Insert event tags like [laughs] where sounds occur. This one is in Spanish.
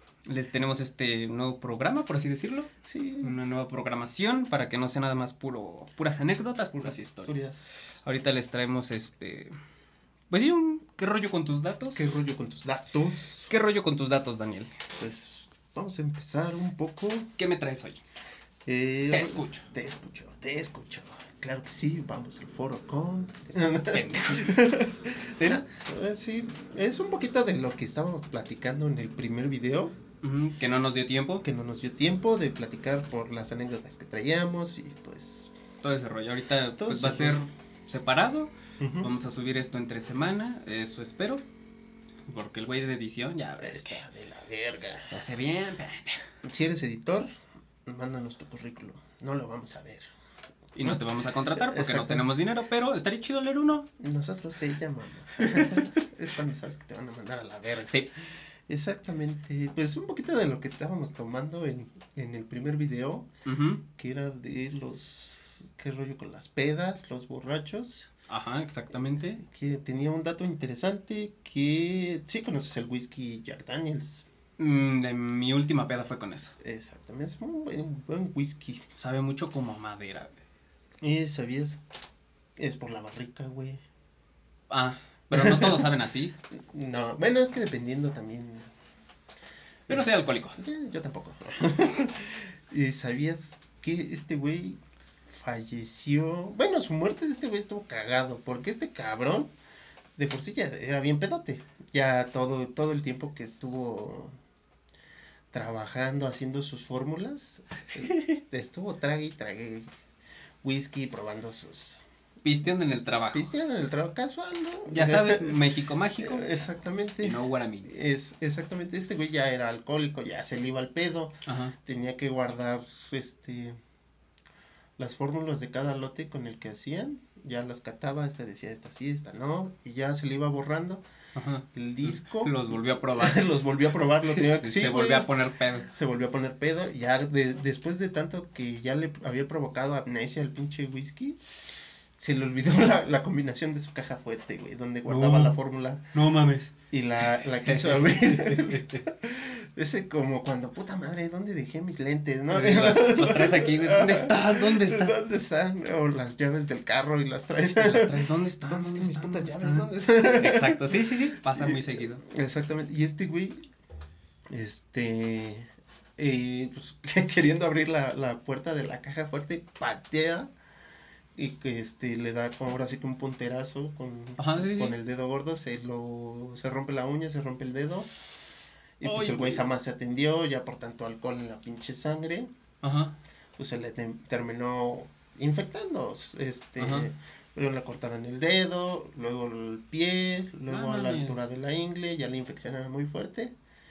les tenemos este nuevo programa, por así decirlo. sí, Una nueva programación para que no sea nada más puro puras anécdotas, puras historias. historias. Ahorita les traemos este. Pues sí, un. ¿Qué rollo con tus datos? ¿Qué rollo con tus datos? ¿Qué rollo con tus datos, Daniel? Pues vamos a empezar un poco. ¿Qué me traes hoy? eh, Te escucho. Te escucho, te escucho. Claro que sí, vamos al foro con. Pendejo. Ah, [laughs] eh, Sí, es un poquito de lo que estábamos platicando en el primer video, Ujú, Que no nos dio tiempo. que no nos dio tiempo de platicar por las anécdotas que traíamos y pues... Todo ese rollo. Ahorita Todo pues, ese va a ser rollo. separado. Vamos Vamos a subir esto entre semana, eso espero. Porque el güey de edición ya a... ves que Está de la verga. se hace bien. pero- Si eres editor, mándanos tu currículum. No lo vamos a ver. Y [laughs] no te vamos a contratar porque no Exacto. tenemos dinero, pero estaría chido leer uno. Nosotros te llamamos. es cuando sabes que te van a mandar a la verga. Sí. Exactamente. Pues un poquito de lo que estábamos tomando en, en el primer video, Ujú. que era de los... ¿Qué rollo con las pedas? Los borrachos. Ajá, exactamente. que tenía un dato interesante que sí conoces el whisky Jack Daniels. Mm, de mi última peda fue con eso. Exactamente, es un buen, buen whisky. Sabe mucho como a madera. güey. Y sabías, es por la barrica, güey. Ah, pero no todos saben [laughs] así. No, bueno, es que dependiendo también. Yo no soy alcohólico. Eh, Yo tampoco. [laughs] y sabías que este güey falleció. Bueno, su muerte de este güey estuvo cagado, porque este cabrón de por sí ya era bien pedote. Ya todo, todo el tiempo que estuvo trabajando, haciendo sus fórmulas, eh, estuvo trague y trague whisky probando sus... Pisteando en el trabajo. Pisciando en el trabajo casual, ¿no? Ya [laughs] sabes, México mágico. Eh, Exactamente. Y no Guaramí. Es, exactamente, este güey ya era alcohólico, ya se le iba al pedo Ajá. tenía que guardar este las fórmulas de cada lote con el que hacían, ya las cataba, esta decía esta sí, esta no, y ya se le iba borrando Ajá. el disco, Los volvió a probar. [laughs] los volvió a probar, [laughs] lo tenía que sí, Se güey, volvió a poner pedo. se volvió a poner pedo, y ya de- después de tanto que ya le había provocado amnesia al pinche whisky, se le olvidó la, la combinación de su caja fuerte, güey, donde guardaba No. la fórmula No [laughs] mames. y la, la quiso abrir. [laughs] Ese como cuando, puta madre, ¿dónde dejé mis lentes? ¿no? Los los traes aquí, güey. ¿Dónde están? ¿Dónde están? ¿Dónde están? O las llaves del carro y las traes. [laughs] Te las traes, ¿Dónde están? ¿Dónde están mis putas ¿Dónde llaves? están? ¿Dónde están? Exacto, sí, sí, sí. Pasa muy seguido. Exactamente. Y este güey, este, eh, pues, [laughs] queriendo abrir la, la puerta de la caja fuerte, patea y que este le da como ahora sí que un punterazo con, Ajá, sí, sí. con el dedo gordo, se lo, se rompe la uña, se rompe el dedo. Y pues Ay, el güey güey. jamás se atendió, ya por tanto alcohol en la pinche sangre. Ajá. pues se le tem- terminó infectando. Este, Ajá. luego le cortaron el dedo, luego el pie, luego Ah, a la mames. altura de la ingle, ya la infección era muy fuerte.